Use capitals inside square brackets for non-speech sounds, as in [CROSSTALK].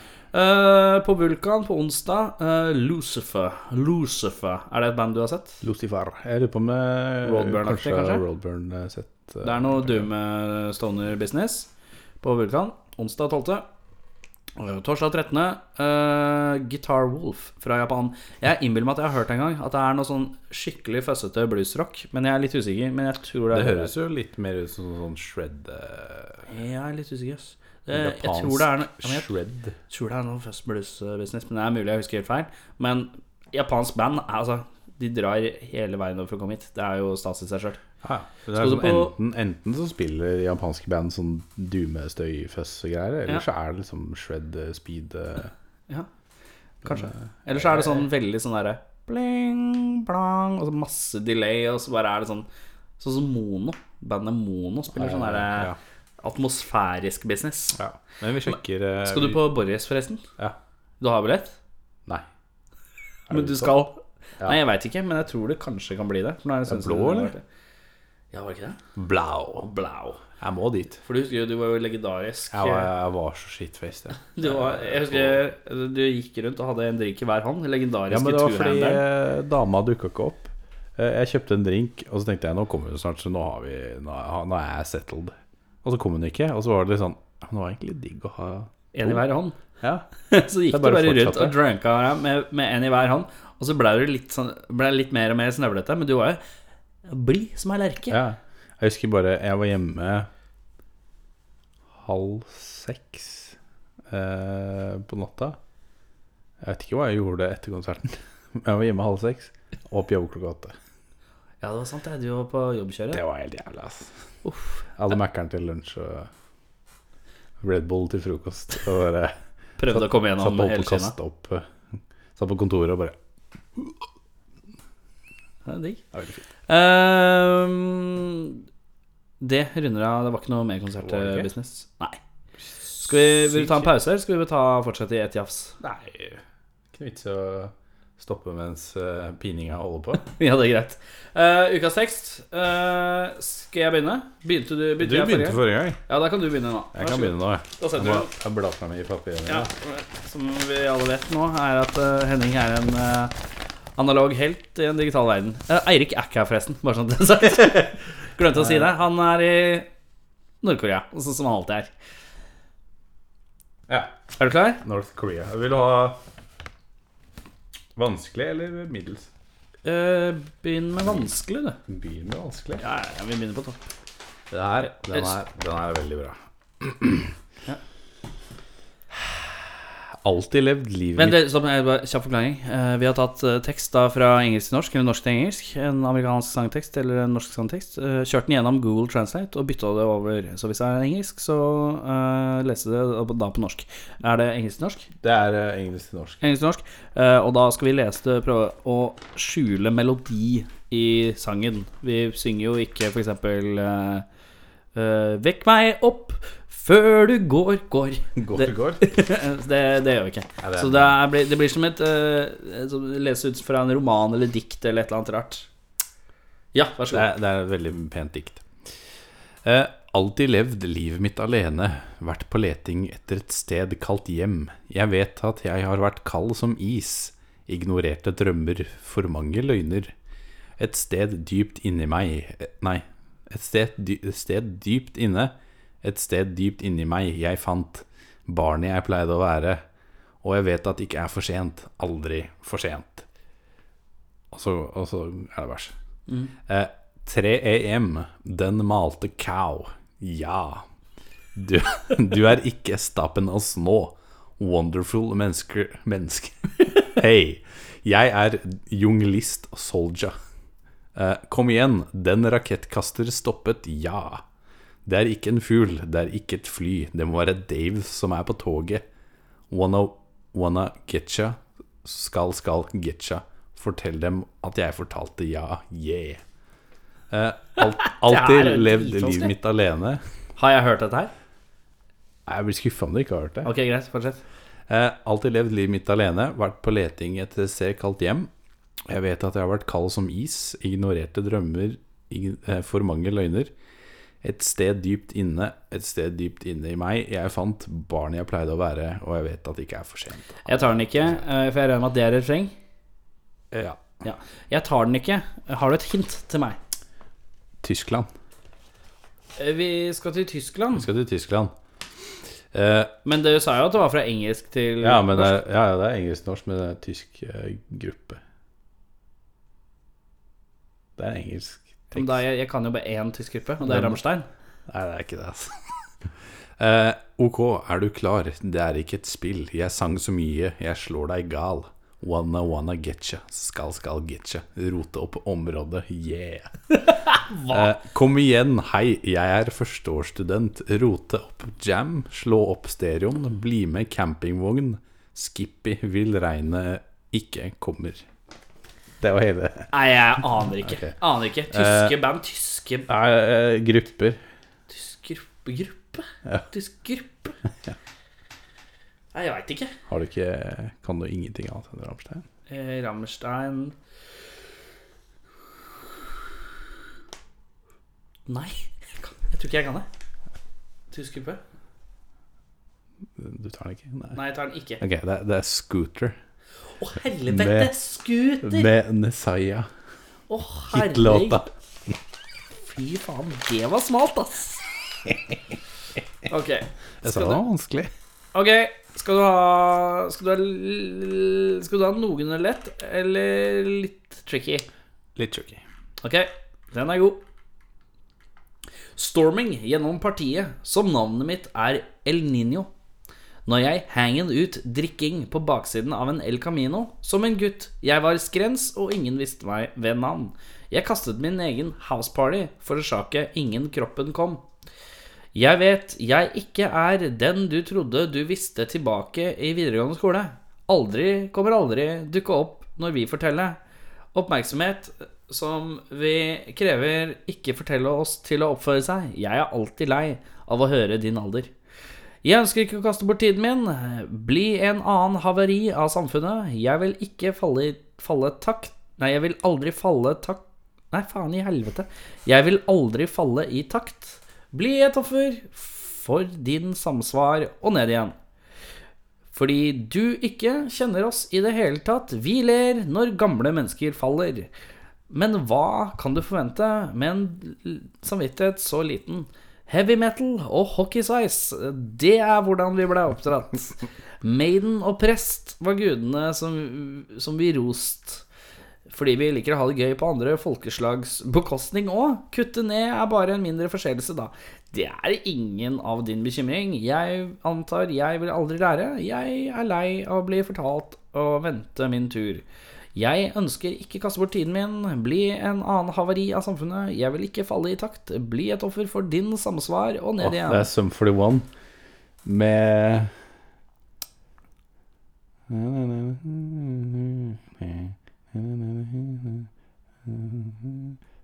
Eh, på Vulkan på onsdag, eh, Lucifer. Lucifer. Er det et band du har sett? Lucifer. Jeg lurer på om eh, Roadburn-aktig, kanskje? Roadburn eh, sett eh, Det er noe doom eh, stoner-business på Vulkan. Onsdag 12. Eh, Torsdag 13. eh, Guitar Wolf fra Japan. Jeg innbiller meg at jeg har hørt en gang at det er noe sånn skikkelig føssete bluesrock. Men jeg er litt usikker. Men jeg tror det Det er høres jo litt mer ut som sånn shred eh, Jeg er litt usikker, ass. Eh, jeg Japansk tror det er noe ja, men jeg shred. tror det er noe First Blues-business, men det er mulig jeg husker helt feil. Men japansk band, er- altså, de drar hele veien over for å komme hit. Det er jo stas i seg sjøl. Ja, det Skal er du som på- enten, enten så spiller japanske band sånn dumestøy, føss og greier, eller Ja. så er det liksom shred, eh, speed eh, Ja, kanskje. Eller så er det sånn veldig sånn derre bling, blang, og så masse delay, og så bare er det sånn Sånn som Mono. Bandet Mono spiller sånn derre ja. atmosfærisk business. ja. Men vi sjekker eh, Skal du vi- på Borges, forresten? Ja. Du har billett? Nei. Er Men det du så- skal Nei, jeg veit ikke, men jeg tror det kanskje kan bli det. For nå er det blå, eller? Ja, var det ikke det? Blau. Blau. Jeg må dit. For du husker jo, du var jo legendarisk. eh, Jeg var, jeg var så shitfaced, jeg. Du, var, jeg husker, eh, du gikk rundt og hadde en drink i hver hånd. Ja, Legendariske men det var fordi two-handeren. eh, dama dukka ikke opp. Eh, Jeg kjøpte en drink, og så tenkte jeg nå kommer hun snart, så nå, har vi, nå, er- nå er jeg settled. Og så kom hun ikke, og så var det litt sånn Nå var det egentlig digg å ha En i hver hånd. [LAUGHS] Ja, Så gikk Det du er bare bare å rundt fortsette. og dranka ja, med, med en i hver hånd. Og så ble du litt, sånn, ble litt mer og mer snøvlete, men du var jo blid som ei lerke. ja. Jeg husker bare jeg var hjemme halv seks eh, på natta. Jeg vet ikke hva jeg gjorde etter konserten, [LAUGHS] men jeg var hjemme halv seks og opp jobb klokka åtte. Ja, det var sant, jeg. Du var på jobbkjøret. Det var helt jævlig, ass. Uff. Jeg hadde Mækkern til lunsj og Red Bull til frokost. Og bare Prøvde å komme satt gjennom på hele å skinna. kaste opp. eh, Satt på kontoret og bare Det er digg. Det er veldig fint. Ehm, det runder av. Det var ikke noe mer Var det konsertbusiness. Nei. Skal vi, vil du ta en pause, eller skal vi ta, fortsette i ett jafs? Nei, ikke noe vits i å stoppe mens eh, pininga holder på. [LAUGHS] Ja, det er greit. Eh, ukas tekst. Eh, skal jeg begynne? Begynte du? Begynte Du jeg begynte forrige? forrige gang. Ja, da kan du begynne nå. Vær Jeg så kan god. begynne nå. Da Jeg setter må- du Jeg blar frem i papirene. Ja, som vi alle vet nå, er at eh, Henning er en eh, analog helt i en digital verden. Eh, Eirik er ikke her, forresten. Bare sånn at det [LAUGHS] er sagt. Glemte å si det. Han er i Nord-Korea, sånn som han alltid er. Ja. Er du klar? North Korea. Vil du ha vanskelig eller middels? Eh, begynn med vanskelig, du. Begynn med vanskelig. Ja, ja, vi begynner på topp. Det her, den er, den er veldig bra. [CLEARS THROAT] Ja. Alltid levd livet Men det, stopp, jeg bare, kjapp forklaring. Eh, vi har tatt eh, tekst da fra engelsk til norsk, eller norsk til engelsk. En amerikansk sangtekst eller en norsk sangtekst. eh, kjørt den gjennom Google Translate og bytta det over. Så hvis det er engelsk, så uh, leste det da- da på norsk. Er det engelsk til norsk? mitt. Det er eh, engelsk til norsk. Engelsk til norsk. Eh, og da skal vi lese det, prøve å skjule melodi i sangen. Vi synger jo ikke f.eks. Uh, eh, Vekk meg opp før du går, går. Går Det- til går. [LAUGHS] det, det gjør vi ikke. Ja, det er- Så det, er, blir- det blir som et eh, som å lese ut fra en roman eller dikt eller et eller annet rart. Ja, vær så Det god. er, det er et veldig pent dikt. Eh, alltid levd livet mitt alene, vært på leting etter et sted kalt hjem. Jeg vet at jeg har vært kald som is, ignorerte drømmer, for mange løgner. Et sted dypt inni meg eh, Nei, et sted, dy, et sted dypt inne, et sted dypt inni meg jeg fant barnet jeg pleide å være. Og jeg vet at det ikke er for sent. Aldri for sent. Og så, og så er det vers. Eh, 3 AM, den malte cow. Ja. Du, [LAUGHS] du er ikke stappen oss nå. Wonderful mennesker Menneske. [LAUGHS] Hei. Jeg er junglist og soldier. Eh, kom igjen, den rakettkaster stoppet, ja. Det er ikke en fugl, det er ikke et fly, det må være Dave som er på toget. Wanna, wanna getcha, skal, skal getcha. Fortell dem at jeg fortalte ja, yeah. Eh, [LAUGHS] alt, Det er alltid jo levd dritvanskelig. livet mitt alene. Har jeg hørt dette her? Nei, Jeg blir skuffa om du ikke har hørt det. Ok, greit. Fortsett. Eh, alltid levd livet mitt alene, vært på leting etter et sted kalt hjem. Jeg vet at jeg har vært kald som is, ignorerte drømmer, ig- eh, for mange løgner. Et sted dypt inne, et sted dypt inne i meg. Jeg fant barnet jeg pleide å være, og jeg vet at det ikke er for sent. Jeg tar den ikke, eh, for jeg regner med at det er refreng. Eh, Ja. Ja. Jeg tar den ikke. Har du et hint til meg? Tyskland. Eh, Vi skal til Tyskland. Skal til Tyskland. Eh, Men du sa jo at det var fra engelsk til ja, men det norsk. er, ja, ja, det er engelsk-norsk, men det er en tysk eh, gruppe. Det er en engelsk Men da, jeg, jeg kan jo bare én tysk gruppe, og det Men- er Rammstein. Nei, det er ikke det, altså. [LAUGHS] Eh, ok, er du klar? Det er ikke et spill. Jeg sang så mye, jeg slår deg gal. Wanna wanna getcha, skal skal getcha. Rote opp området, [LAUGHS] yeah. Eh, kom igjen, hei, jeg er førsteårsstudent. Rote opp jam, slå opp stereoen, bli med campingvogn. Skippy vil regnet ikke kommer. Det var hele Nei, jeg aner ikke. Ok. Eh, Aner ikke. Tyske band. Tyske, Nei, eh, grupper. tysk gruppe. gruppe. Ja. Tysk [LAUGHS] gruppe. Nei, jeg veit ikke. Har du ikke Kan du ingenting annet enn Rammstein? Eh, Rammstein Nei, jeg kan- jeg tror ikke jeg kan det. Tysk gruppe? Du tar den ikke? Nei. Nei, jeg tar den ikke. Ok, det, er- det er Scooter Å, helvete! Med- Scooter! med Nesaya. Å, Hitlåta. herregud. Fy faen, det var smalt, ass. Ok. Jeg sa Skal det du, var vanskelig. ok, skal du ha Skal du ha, l- skal du ha noenlunde lett eller litt tricky? Litt tricky. Ok, den er god. Storming gjennom partiet, som navnet mitt er El Niño. Når jeg hangen ut drikking på baksiden av en El Camino, som en gutt. Jeg var skrens, og ingen visste meg ved navn. Jeg kastet min egen houseparty for å sjake ingen kroppen kom. Jeg vet jeg ikke er den du trodde du visste tilbake i videregående skole. Aldri kommer aldri dukke opp når vi forteller. Oppmerksomhet som vi krever ikke fortelle oss til å oppføre seg. Jeg er alltid lei av å høre din alder. Jeg ønsker ikke å kaste bort tiden min. Bli en annen havari av samfunnet. Jeg vil ikke falle, i- falle takk... Nei, jeg vil aldri falle takk... Nei, faen i helvete. Jeg vil aldri falle i takt. Bli et offer for din samsvar og ned igjen. Fordi du ikke kjenner oss i det hele tatt. Vi ler når gamle mennesker faller. Men hva kan du forvente med en l- samvittighet så liten? Heavy metal og hockeysveis, det er hvordan vi ble oppdratt. Maiden og prest var gudene som, som vi rost. Fordi vi liker å ha det gøy på andre folkeslags bekostning òg. Kutte ned er bare en mindre forseelse, da. Det er ingen av din bekymring. Jeg antar jeg vil aldri lære. Jeg er lei av å bli fortalt og vente min tur. Jeg ønsker ikke kaste bort tiden min, bli en annen havari av samfunnet, jeg vil ikke falle i takt, bli et offer for din samsvar og Åh, ned det igjen. er Sum 41 med